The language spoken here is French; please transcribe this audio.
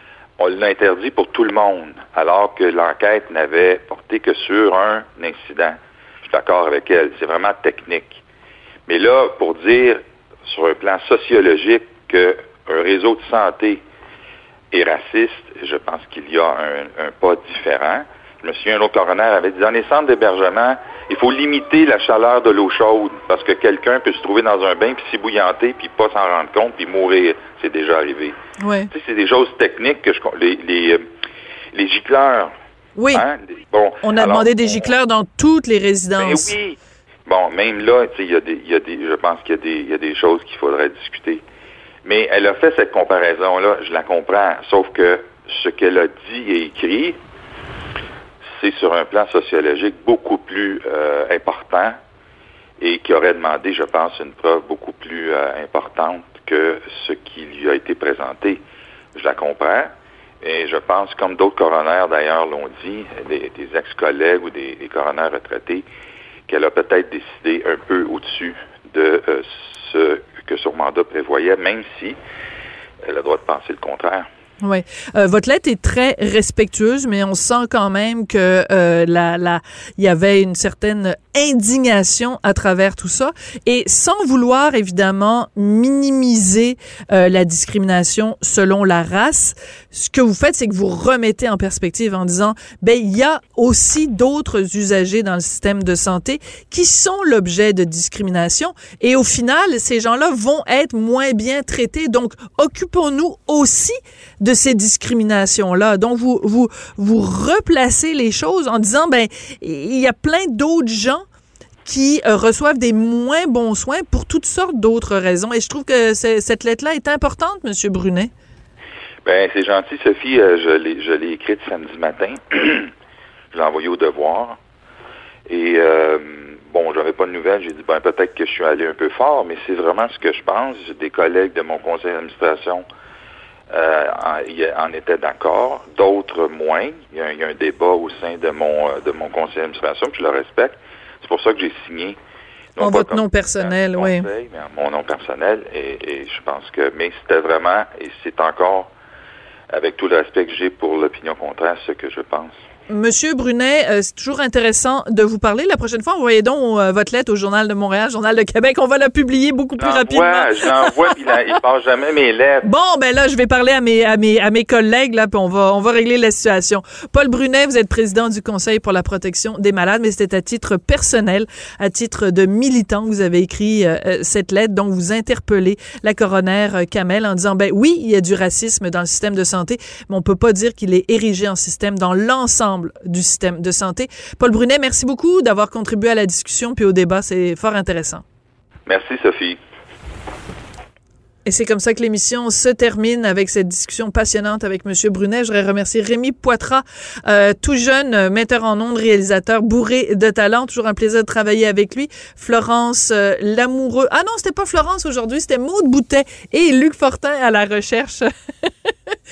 on l'a interdit pour tout le monde, alors que l'enquête n'avait porté que sur un incident. Je suis d'accord avec elle. C'est vraiment technique. Mais là, pour dire, sur un plan sociologique, qu'un réseau de santé et raciste, je pense qu'il y a un, pas différent. Je me souviens, un autre coroner avait dit, dans les centres d'hébergement, il faut limiter la chaleur de l'eau chaude parce que quelqu'un peut se trouver dans un bain puis s'ébouillanter puis pas s'en rendre compte puis mourir. C'est déjà arrivé. Ouais. Tu sais, c'est des choses techniques que je... Les, les, euh, les gicleurs. Oui. Hein, bon, on a demandé des gicleurs dans toutes les résidences. Ben oui. Bon, même là, tu sais, il y a des, il y a des, je pense qu'il y y a des choses qu'il faudrait discuter. Mais elle a fait cette comparaison-là, je la comprends, sauf que ce qu'elle a dit et écrit, c'est sur un plan sociologique beaucoup plus euh, important et qui aurait demandé, je pense, une preuve beaucoup plus euh, importante que ce qui lui a été présenté. Je la comprends. Et je pense, comme d'autres coronaires d'ailleurs l'ont dit, des, ex-collègues ou des, coronaires retraités, qu'elle a peut-être décidé un peu au-dessus de euh, ce que son mandat prévoyait, même si elle a le droit de penser le contraire. Oui. Euh, votre lettre est très respectueuse, mais on sent quand même que euh, la, il y avait une certaine indignation à travers tout ça, et sans vouloir évidemment minimiser euh, la discrimination selon la race, ce que vous faites, c'est que vous remettez en perspective en disant, ben il y a aussi d'autres usagers dans le système de santé qui sont l'objet de discrimination, et au final, ces gens-là vont être moins bien traités. Donc, occupons-nous aussi de ces discriminations-là. Donc, vous, vous, vous replacez les choses en disant, ben, il y a plein d'autres gens qui euh, reçoivent des moins bons soins pour toutes sortes d'autres raisons. Et je trouve que cette lettre-là est importante, M. Brunet. Ben, c'est gentil, Sophie. Euh, je l'ai écrite samedi matin. Je l'ai envoyé au devoir. Et euh, bon, j'avais pas de nouvelles. J'ai dit, ben peut-être que je suis allé un peu fort, mais c'est vraiment ce que je pense. Des collègues de mon conseil d'administration euh, en, en, étaient d'accord, d'autres moins. Il y, a, il y, a, un débat au sein de mon euh, de mon conseil d'administration, puis je le respecte. C'est pour ça que j'ai signé. En votre nom personnel, oui. Mais en mon nom personnel, et, et je pense que, mais c'était vraiment, et c'est encore, avec tout le respect que j'ai pour l'opinion contraire, ce que je pense. Monsieur Brunet, euh, c'est toujours intéressant de vous parler. La prochaine fois, envoyez donc euh, votre lettre au Journal de Montréal, Journal de Québec. On va la publier beaucoup plus rapidement. je l'envoie, puis il ne jamais mes lettres. Bon, ben là, je vais parler à mes, à mes, à mes collègues, là, puis on va, on va régler la situation. Paul Brunet, vous êtes président du Conseil pour la protection des malades, mais c'était à titre personnel, à titre de militant, vous avez écrit euh, euh cette lettre dont vous interpellez la coroner Kamel en disant, ben oui, il y a du racisme dans le système de santé, mais on peut pas dire qu'il est érigé en système dans l'ensemble du système de santé. Paul Brunet, merci beaucoup d'avoir contribué à la discussion puis au débat. C'est fort intéressant. Merci, Sophie. Et c'est comme ça que l'émission se termine avec cette discussion passionnante avec Monsieur Brunet. Je voudrais remercier Rémi Poitras, euh, tout jeune euh, metteur en ondes, réalisateur bourré de talent. Toujours un plaisir de travailler avec lui. Florence euh, Lamoureux. Ah non, c'était pas Florence aujourd'hui, c'était Maude Boutet et Luc Fortin à la recherche.